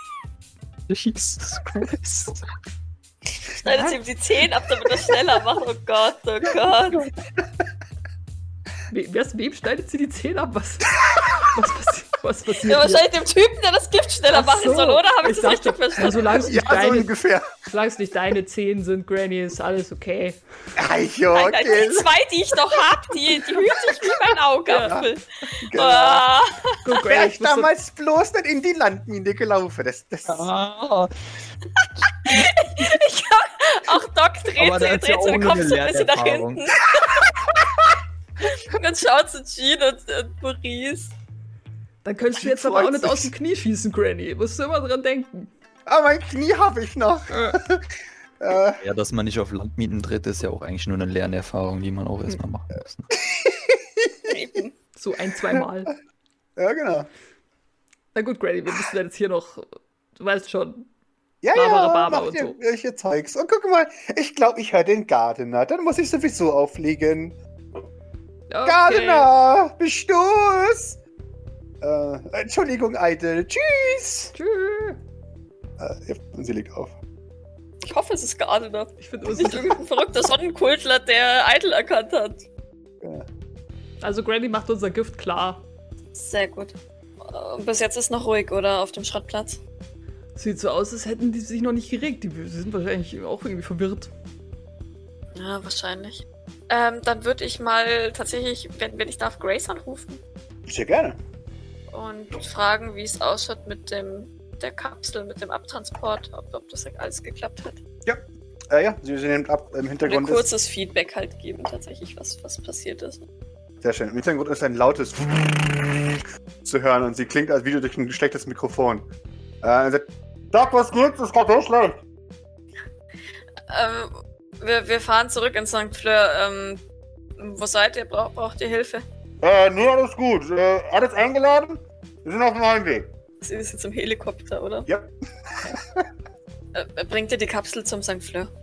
Jesus Christ. schneidet ihm die Zehen ab, damit er schneller macht. Oh Gott, oh Gott. We- Wer's wem schneidet sie die Zähne ab? Was, was, passi was passiert? Ja, hier? wahrscheinlich dem Typen, der das Gift schneller Ach machen so, soll, oder? Habe ich, das dachte- richtig verstanden? Ja, solange es Ja, nicht, so deine, ungefähr. solange es nicht deine Zehen sind, Granny, ist alles okay. Eicho, Nein, nein, okay. Die zwei, die ich noch habe, die, die hüte ich wie mein Augapfel. Genau. Ah, Guck, Wäre Granny, ich musst du- damals bloß nicht in die Landmine gelaufen. Das, das, Ah, auch Doc dreht Aber da sich, ist ja dreht auch seinen eine Kopf so ein bisschen nach Lernerfahrung. hinten. und dann schaut zu Jean und, und Maurice. Dann könntest du Die jetzt aber auch freut nicht sich. aus dem Knie schießen, Granny. Musst du immer dran denken. ah, mein Knie habe ich noch. Äh, ja, dass man nicht auf Landmieten tritt, ist ja auch eigentlich nur eine Lernerfahrung, die man auch erstmal machen muss. ne? Eben. So ein, zweimal. ja, genau. Na gut, Granny, wir müssen jetzt hier noch. Du weißt schon. Ja, Barbara ja, Barber macht und ihr so. Welche Zeugs. Und guck mal, ich glaube, ich höre den Gardener. Dann muss ich sowieso aufliegen. Okay. Gardener, Bestoß! Äh, Entschuldigung, Eitel. Tschüss! Tschüss. Äh, und sie legt auf. Ich hoffe, es ist Gardener. Ich finde Nicht es. irgendein verrückter Sonnenkultler, der Eitel erkannt hat. Also, Granny macht unser Gift klar. Sehr gut. Äh, Bis jetzt ist noch ruhig, oder? Auf dem Schrottplatz. Sieht so aus, als hätten die sich noch nicht geregt. Die sie sind wahrscheinlich auch irgendwie verwirrt. Ja, wahrscheinlich. Ähm, dann würde ich mal tatsächlich, wenn, wenn ich darf, Grace anrufen Sehr gerne. und fragen, wie es ausschaut mit dem der Kapsel, mit dem Abtransport, ob, ob das alles geklappt hat. Äh, ja, sie, sie nimmt ab. Im Und ein Hintergrund ist. kurzes Feedback halt geben, tatsächlich, was, was passiert ist. Sehr schön. Im Hintergrund ist ein lautes zu hören und sie klingt, als wieder durch ein schlechtes Mikrofon. Äh, sie sagt, Sag was geht, das geht nicht schlecht. Ähm, wir, wir fahren zurück in St. Fleur. Ähm, wo seid ihr? Brauch, braucht ihr Hilfe? Äh, nee, alles gut. Äh, alles eingeladen? Wir sind auf dem Heimweg. Das ist jetzt im Helikopter, oder? Ja. Äh, bringt ihr die Kapsel zum St. Fleur?